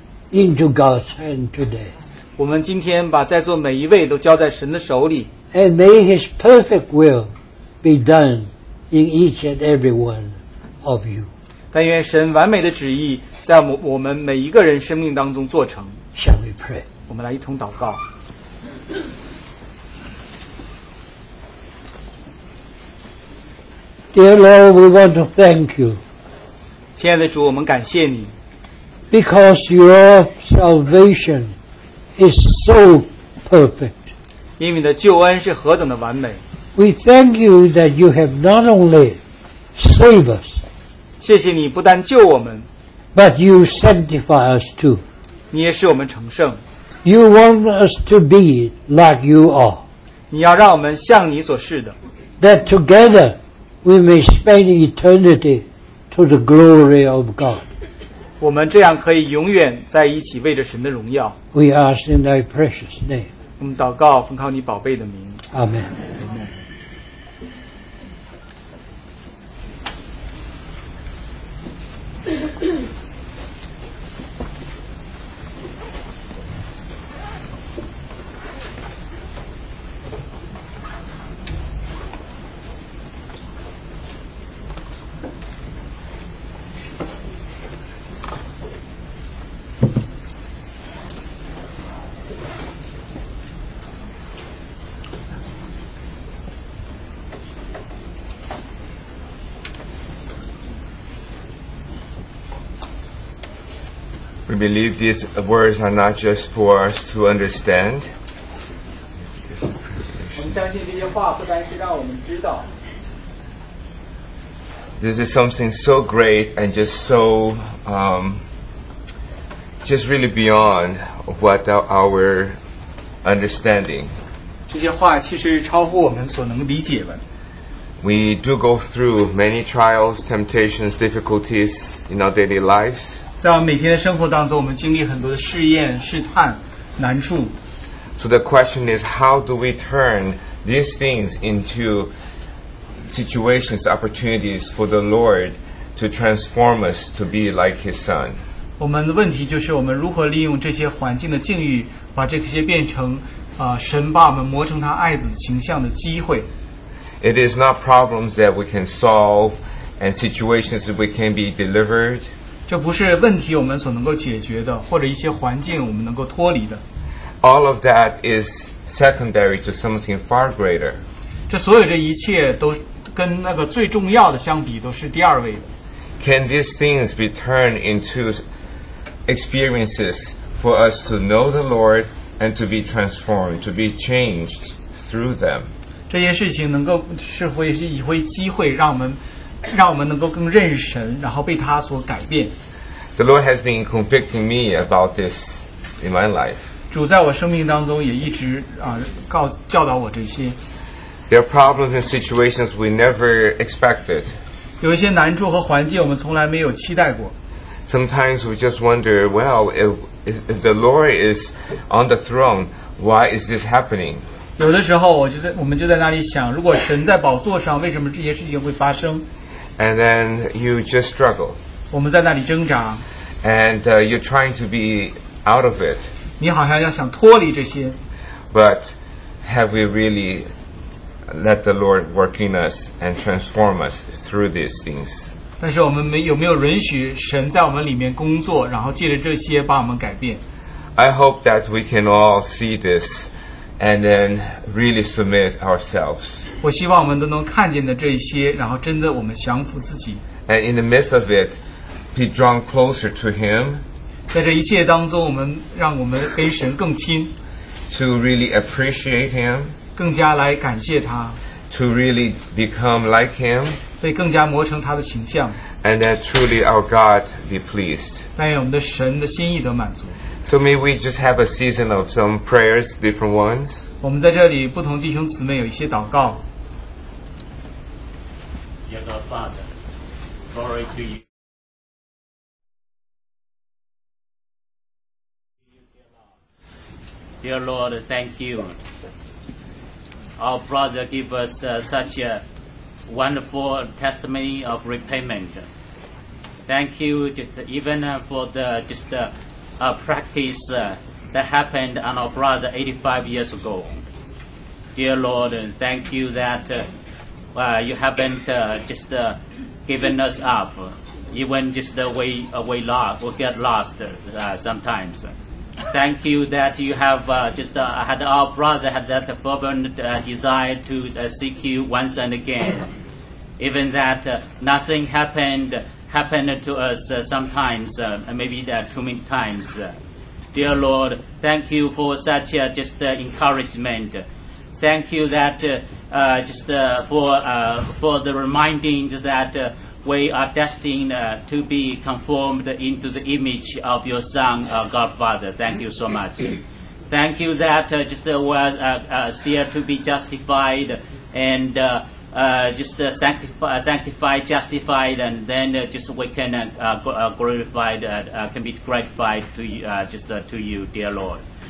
into God's hand today. 我们今天把在座每一位都交在神的手里， And may His perfect will be done in each and every one of you. 但愿神完美的旨意在我们我们每一个人生命当中做成。 Shall we pray? 我们来一同祷告， Dear Lord, we want to thank you 亲爱的主，我们感谢你， because your salvation is so perfect. 因为你的救恩是何等的完美。 We thank you that you have not only saved us, 谢谢你不但救我们， but you sanctify us too. 你也使我们成圣。 You want us to be like you are, 你要让我们像你所示的， that together we may spend eternity to the glory of God. 我们这样可以永远在一起，为着神的荣耀。 We ask in thy precious name. 我们祷告，奉靠你宝贝的名。 Amen. We believe these words are not just for us to understand, 我们相信这些话不单是让我们知道， this is something so great and just so um, just really beyond what our- our understanding 这些话其实是超乎我们所能理解的。 we do go through many trials temptations difficulties in our daily lives 在我们每天的生活当中，我们经历很多的试验、试探、难处。 so the question is how do we turn these things into situations opportunities for the lord to transform us to be like his son 我们的问题就是我们如何利用这些环境的境遇，把这些变成啊、神把我们磨成他爱子形象的机会。 It is not problems that we can solve and situations that we can be delivered. 这不是问题我们所能够解决的，或者一些环境我们能够脱离的。 All of that is secondary to something far greater. 这所有这一切都跟那个最重要的相比，都是第二位的。 Can these things be turned into experiences for us to know the Lord and to be transformed, to be changed through them? 这些事情能够是会是一回机会，让我们让我们能够更认识神，然后被他所改变。 The Lord has been convicting me about this in my life. 主在我生命当中也一直啊告教导我这些， There are problems and situations we never expected. 有一些难处和环境我们从来没有期待过。 Sometimes we just wonder, well, if, if if the Lord is on the throne, why is this happening? 有的时候我就在我们就在那里想，如果神在宝座上，为什么这些事情会发生？ And then you just struggle, 我们在那里挣扎， and uh, you're trying to be out of it. 你好像要想脱离这些， But have we really let the Lord work in us and transform us through these things? 但是我们没有没有允许神在我们里面工作，然后借着这些把我们改变。 I hope that we can all see this and then really submit ourselves. 我希望我们都能看见的这一些，然后真的我们降服自己， and in the midst of it, be drawn closer to Him 在这一切当中，我们让我们跟神更亲， to really appreciate Him, 更加来感谢他， to really become like Him, 被更加磨成他的形象。 and that truly our God be pleased. 但愿我们的神的心意得满足。 So may we just have a season of some prayers, different ones. 我们在这里不同弟兄姊妹有一些祷告， Dear God Father, glory to you. Dear Lord, thank you. Our brother gave us uh, such a wonderful testimony of repayment. Thank you, just even uh, for the just uh, uh, practice uh, that happened on our brother 85 years ago. Dear Lord, and thank you that uh, uh, you haven't uh, just uh, given us up, even just the way uh, we lost we get lost uh, sometimes. Thank you that you have uh, just uh, had our brother had that fervent uh, desire to uh, seek you once and again. Even that uh, nothing happened happened to us uh, sometimes, uh, maybe that too many times. uh. Dear Lord, thank you for such uh, just uh, encouragement. Thank you that uh, uh, just uh, for uh, for the reminding that uh, we are destined uh, to be conformed into the image of your Son, uh, God Father. Thank you so much. Thank you that uh, just uh, was uh, uh, still to be justified and. Uh, uh, just uh, sanctified, sanctified, justified, and then uh, just we can uh, uh, gl- uh, glorified, uh, uh, can be gratified to you, uh, just uh, to you, dear Lord.